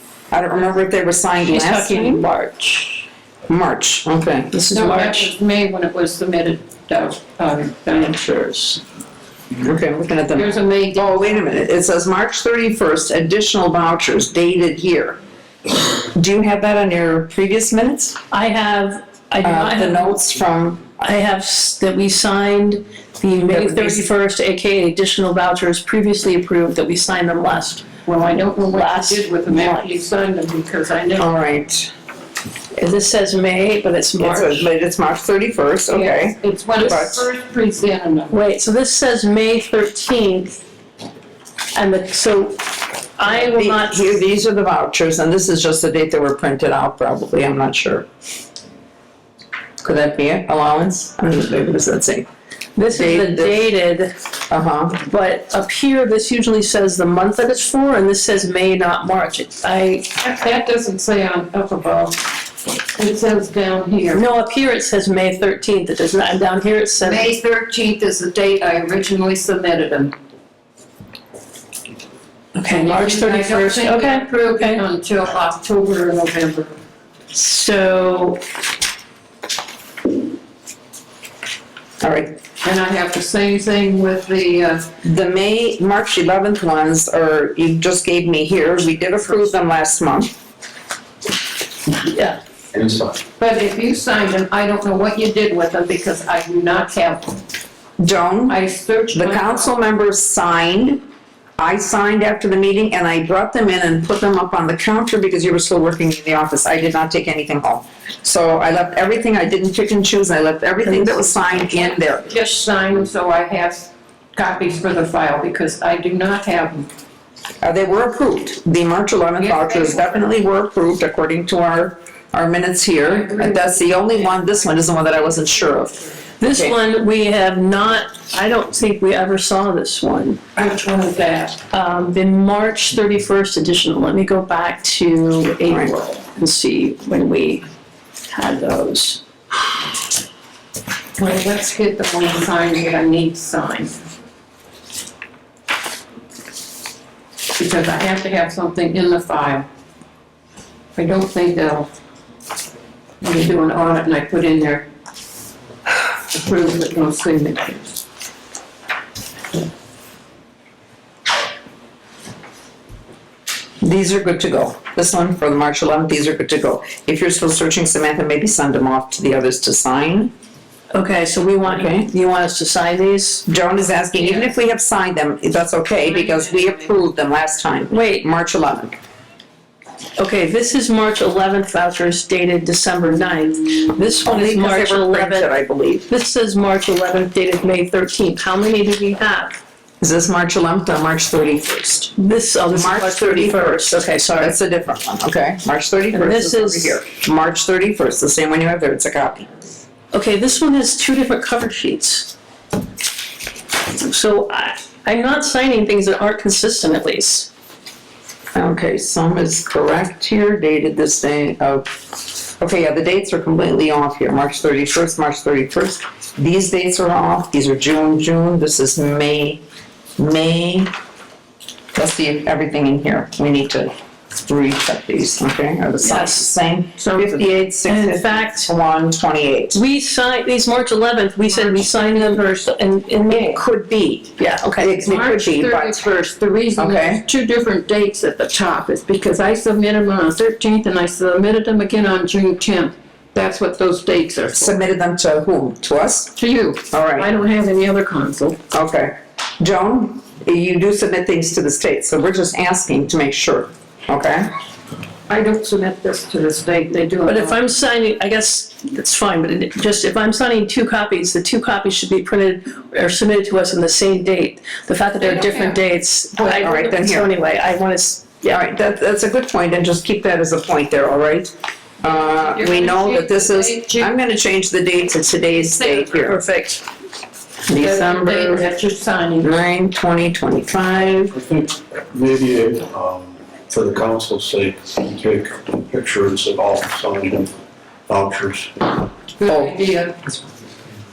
I don't remember if they were signed She's last talking time. in March. March, okay. This is No, that March. was May when it was submitted, uh, um, insurance. Okay, I'm looking at them. Here's a May, Oh, wait a minute, it says March thirty-first, additional vouchers dated here. Do you have that on your previous minutes? I have, I do not Uh, the have, notes from, I have s- that we signed the May would be- 31st, AKA additional vouchers previously approved, that we signed them last. well, I don't know what Last Oh, you did with them after you signed them because I know all right. And This says May, but it's It says, March. but it's March thirty-first, okay. it's- it's when it But- was first presented them. Wait, so this says May 13th. And the, so I will The- not, Here, these are the vouchers, and this is just the date they were printed out, probably, I'm not sure. Could that be it, allowance? I don't know, maybe this, let's see. this is the dated, Uh-huh, but up here, this usually says the month that it's for, and this says May, not March. It- I, That that doesn't say on up above. It says down here. no, up here it says May 13th. It does not, and down here it says. May thirteenth is the date I originally submitted them. Okay, March thirty-first, I don't think we okay. approved okay. it until October or November. So, all right. And I have the same thing with the, uh, The May, March 11th ones are, you just gave me here, we did approve them last month. yeah, And it's fine. but if you signed them, I don't know what you did with them because I do not have them. Joan, I searched. the my- council members signed, I signed after the meeting, and I brought them in and put them up on the counter because you were still working in the office. I did not take anything home. So I left everything, I didn't pick and choose, I left everything that was signed in there. Just signed them, so I have copies for the file because I do not have them. Uh, They were approved. The March 11th Yes, they vouchers were. definitely were approved according to our, our minutes here. agree. That's the only one, this one is the one that I wasn't sure of. this Okay. one, we have not, I don't think we ever saw this one. Which one is that? Um, the March thirty-first edition, let me go back to April and see when we had those. Well, let's get the one signed that I need signed. Because I have to have something in the file. I don't think they'll, when you do an audit and I put in there, approve it, no signatures. These are good to go. This one for the March 11th, these are good to go. If you're still searching, Samantha, maybe send them off to the others to sign. Okay, so we Okay. want, you want us to sign these? Joan is asking, even if we have signed them, that's okay because we approved them last time, Wait, March 11th. okay, this is March eleventh vouchers dated December 9th. This one Only is 'cause they March were printed, eleventh, I believe. this says March eleventh dated May thirteenth. How many do we have? Is this March 11th or March 31st? This, oh, this is March March thirty-first, okay, sorry. That's a different one, okay? March 31st this is over is- here. March 31st, the same one you have there, it's a copy. Okay, this one has two different cover sheets. So I, I'm not signing things that aren't consistent at least. Okay, some is correct here, dated this day of, okay, yeah, the dates are completely off here, March thirty-first, March thirty-first. These dates are off, these are June, June, this is May, May. Let's see everything in here, we need to recheck these, okay, are the Yes. size the same? So- Fifty-eight, six And in fact- fifty-one, twenty-eight. We signed, these March 11th, we said we signed them first in, in May. Could be, Yeah, okay. it it could be, March but, thirty-first, the reason Okay. there's two different dates at the top is because I submitted them on the thirteenth and I submitted them again on June tenth. That's what those dates are for, submitted them to whom, to us? to you. All right. I don't have any other council. Okay. Joan, you do submit things to the state, so we're just asking to make sure, okay? I don't submit this to the state, they do it. But if I'm signing, I guess that's fine, but it- just if I'm signing two copies, the two copies should be printed or submitted to us on the same date. The fact that they're different dates, I, All right, then here. so anyway, I want to, Yeah, all right, that, that's a good point, and just keep that as a point there, all right? Uh, we know that this is, I'm gonna change the date to today's date here. perfect. December. December That you're signing. nine, twenty twenty-five. I think maybe, um, for the council's sake, we take pictures of all signed vouchers. Good Oh. idea. If